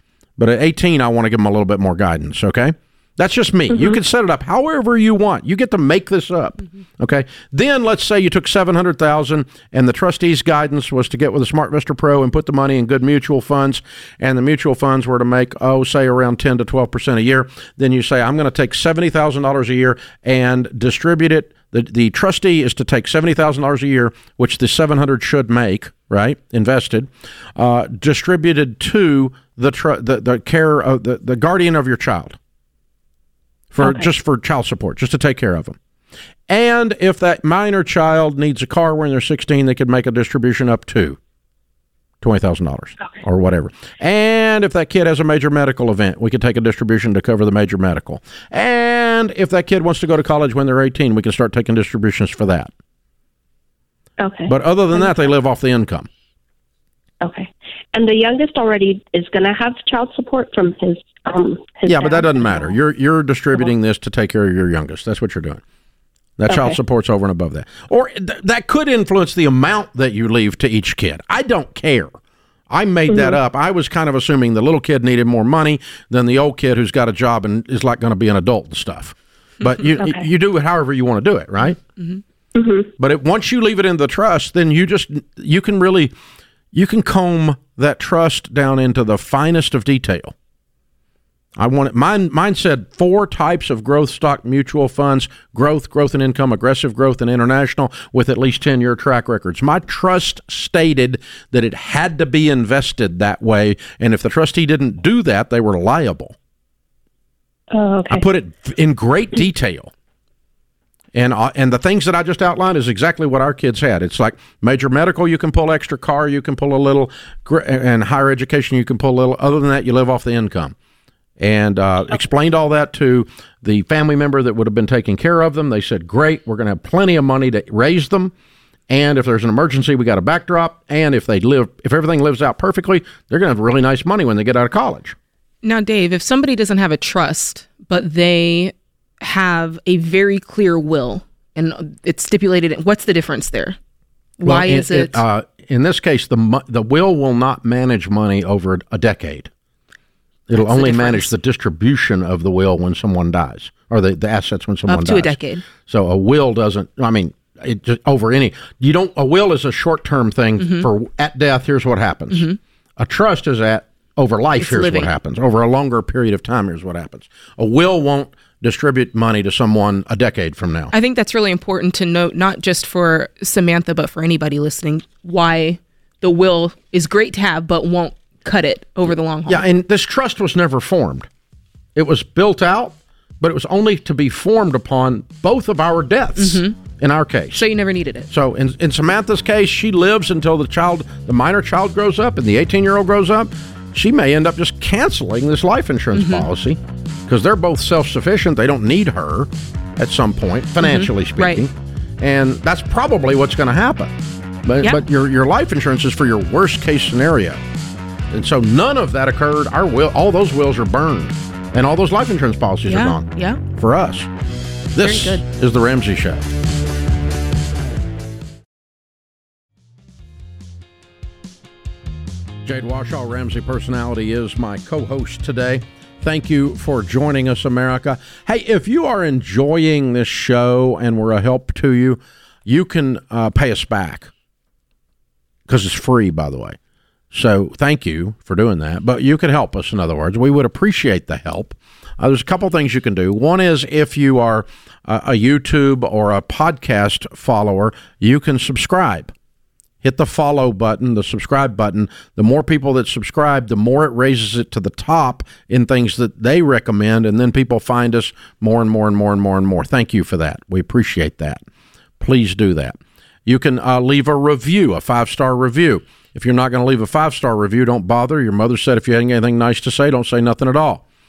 But at 18, I want to give him a little bit more guidance, okay? That's just me. You can set it up however you want. You get to make this up. Okay. Then let's say you took seven hundred thousand, and the trustee's guidance was to get with a SmartVestor Pro and put the money in good mutual funds, and the mutual funds were to make oh say around ten to twelve percent a year. Then you say I'm going to take seventy thousand dollars a year and distribute it. The the trustee is to take seventy thousand dollars a year, which the seven hundred should make right invested, uh, distributed to the, tr- the the care of the, the guardian of your child for Okay. just for child support, just to take care of them. And if that minor child needs a car when they're 16, they could make a distribution up to. twenty thousand dollars or whatever. And if that kid has a major medical event, we can take a distribution to cover the major medical. And if that kid wants to go to college when they're eighteen, we can start taking distributions for that. Okay. But other than that, they live off the income. Okay. And the youngest already is going to have child support from his. Um, his yeah, dad. but that doesn't matter. You're you're distributing this to take care of your youngest. That's what you're doing. That child support's over and above that. Or th- that could influence the amount that you leave to each kid. I don't care. I made that up. I was kind of assuming the little kid needed more money than the old kid who's got a job and is like going to be an adult and stuff. But you Okay. you do it however you want to do it, right? Mm-hmm. But it, once you leave it in the trust, then you just you can really you can comb that trust down into the finest of detail. I want it. Mine, mine said four types of growth stock mutual funds: growth, growth and income, aggressive growth, and international, with at least ten year track records. My trust stated that it had to be invested that way, and if the trustee didn't do that, they were liable. Oh, okay. I put it in great detail. And uh, and the things that I just outlined is exactly what our kids had. It's like major medical, you can pull extra car, you can pull a little, and higher education, you can pull a little. Other than that, you live off the income. And uh, explained all that to the family member that would have been taking care of them. They said, "Great, we're going to have plenty of money to raise them." And if there's an emergency, we got a backdrop. And if they live, if everything lives out perfectly, they're going to have really nice money when they get out of college. Now, Dave, if somebody doesn't have a trust, but they have a very clear will and it's stipulated, what's the difference there? Why Well, is it? uh, in this case, the the will will not manage money over a decade. It'll That's the only manage the distribution of the will when someone dies, or the, the assets when someone Up dies. to a decade. So a will doesn't. I mean, it just over any. You don't. A will is a short term thing Mm-hmm. for at death. Here's what happens. A trust is at over life. It's here's living. what happens. Over a longer period of time. Here's what happens. A will won't distribute money to someone a decade from now. I think that's really important to note, not just for Samantha, but for anybody listening, why the will is great to have, but won't cut it over the long haul. Yeah, and this trust was never formed. It was built out, but it was only to be formed upon both of our deaths mm-hmm. in our case. So you never needed it. So in, in Samantha's case, she lives until the child, the minor child grows up and the 18 year old grows up. She may end up just canceling this life insurance mm-hmm. policy because they're both self sufficient. They don't need her at some point, mm-hmm. financially Right. speaking. And that's probably what's going to happen. But, Yeah. but your, your life insurance is for your worst case scenario. And so none of that occurred. Our will, all those wills are burned, and all those life insurance policies are gone Yeah. for us. This is the Ramsey Show. Jade Warshaw, Ramsey Personality, is my co host today. Thank you for joining us, America. Hey, if you are enjoying this show and we're a help to you, you can uh, pay us back because it's free, by the way. So thank you for doing that. But you can help us, in other words. We would appreciate the help. Uh, there's a couple things you can do. One is if you are uh, a YouTube or a podcast follower, you can subscribe. Hit the follow button, the subscribe button. The more people that subscribe, the more it raises it to the top in things that they recommend. And then people find us more and more and more and more and more. Thank you for that. We appreciate that. Please do that. You can uh, leave a review, a five star review. If you're not going to leave a five star review, don't bother. Your mother said if you had anything nice to say, don't say nothing at all.